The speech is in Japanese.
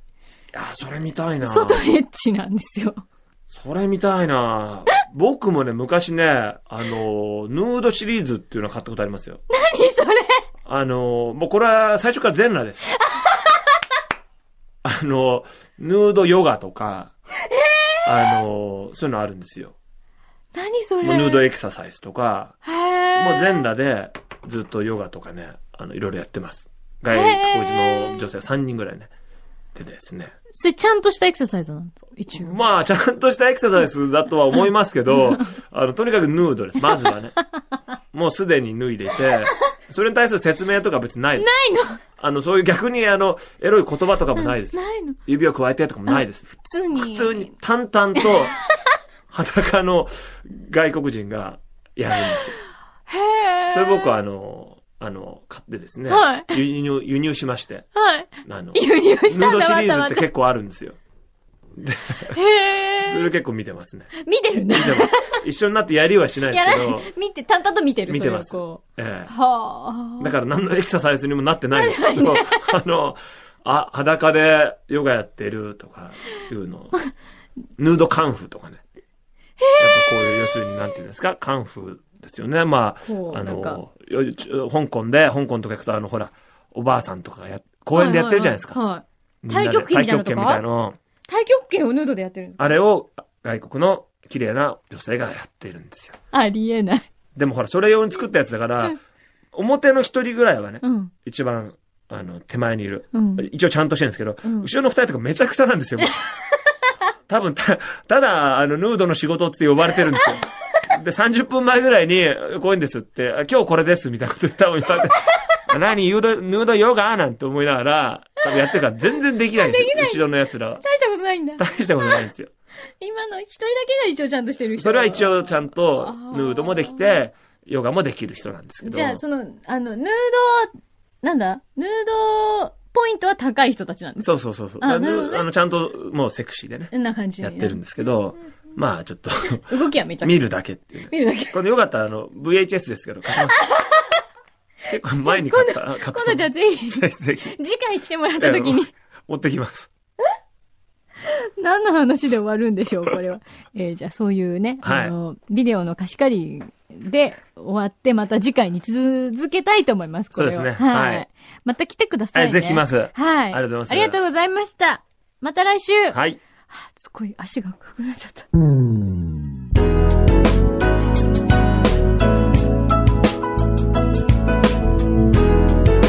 あ、それ見たいな外エッチなんですよ。それ見たいな僕もね、昔ね、あの、ヌードシリーズっていうのを買ったことありますよ。何それあの、もうこれは最初から全裸 です。あの、ヌードヨガとか、あの、そういうのあるんですよ。何それもうヌードエクササイズとか、へもう全ー。裸でずっとヨガとかね、あの、いろいろやってます。外国人の女性3人ぐらいね。でですね。それちゃんとしたエクササイズなんですか一応。まあ、ちゃんとしたエクササイズだとは思いますけ ど、あの、とにかくヌードです。まずはね。もうすでに脱いでいて、それに対する説明とか別にないです。ないあの、そういう逆にあの、エロい言葉とかものないです。ないの。指を加えてとかもないです。普通に。普通に淡々と裸の外国人がやるんですよ。へー。それ僕はあの、あの、買ってですね、はい輸入、輸入しまして、はい。あの、ヌ輸入したーんドだ、シリわーざわズってざ。結構あるんですよ。そへれー。結構見てますね。見てるんだ。でも、一緒になってやりはしないですやらけなどい、。見て、淡々と見てる。見てますそれをこえう。はえ。あ。だから何のエクササイズにもなってないですけど、あの、あ、裸でヨガやってるとかいう の、ヌードカンフーとかね。やっぱこういう、要するになんていうんですか、カンフーですよね。まこうあ、あなんかの、よちょ香港で、香港とか行くと、あの、ほら、おばあさんとかがや、公園でやってるじゃないですはか。ははい。みんなで太極拳みたいな太極とか拳みたいな。太極拳をヌードでやってるのあれを外国の綺麗な女性がやってるんですよ。ありえない。でもほら、それ用に作ったやつだから、表の一人ぐらいはね、うん。一番、あの、手前にいる。うん。一応ちゃんとしてるんですけど、うん後ろの二人とかめちゃくちゃなん ですよ。もう多分た、ただ、あの、ヌードの仕事って呼ばれてるんですよ。 で、30分前ぐらいに、こういうんですって、あ今日これです、みたいなこと 多分言われて、何、ヌード、ヌードヨガなんて思いながら、多分やってるから全然できないんですよ。後ろの奴らは。大したことないんだ。大したことないん ですよ。今の一人だけが一応ちゃんとしてる人。それは一。応ちゃんとあ、ーヌードもできて、ヨガもできる人なんですけど。じゃあ、その、あの、ヌード、なんだヌードポイントは高い人たちなんですそうそうそうそう。ああなるほどねのあの、ちゃんと、もうセクシーでね、こんな感じやってるんですけど、まあ、ちょっと、動きはめちゃく ち見ゃ。るだけっていう、ね。見るだけ。このよかったら、あの、VHS ですけど、貸し ます。結構前に買った、買った。今度じゃあぜひ、ぜひぜひ、次回来てもらった時に、持ってきます。何の話で終わるんでしょう、これは。 えーじゃあそういうね、はいあの、ビデオの貸し借りで終わって、また次回に続けたいと思います、これはそうですねはい。はいまた来てください、はね。い、ぜひ来ます。はい。ありがとうございますありがとうございました。また来週。はい。すごい足が赤くなっちゃった。うん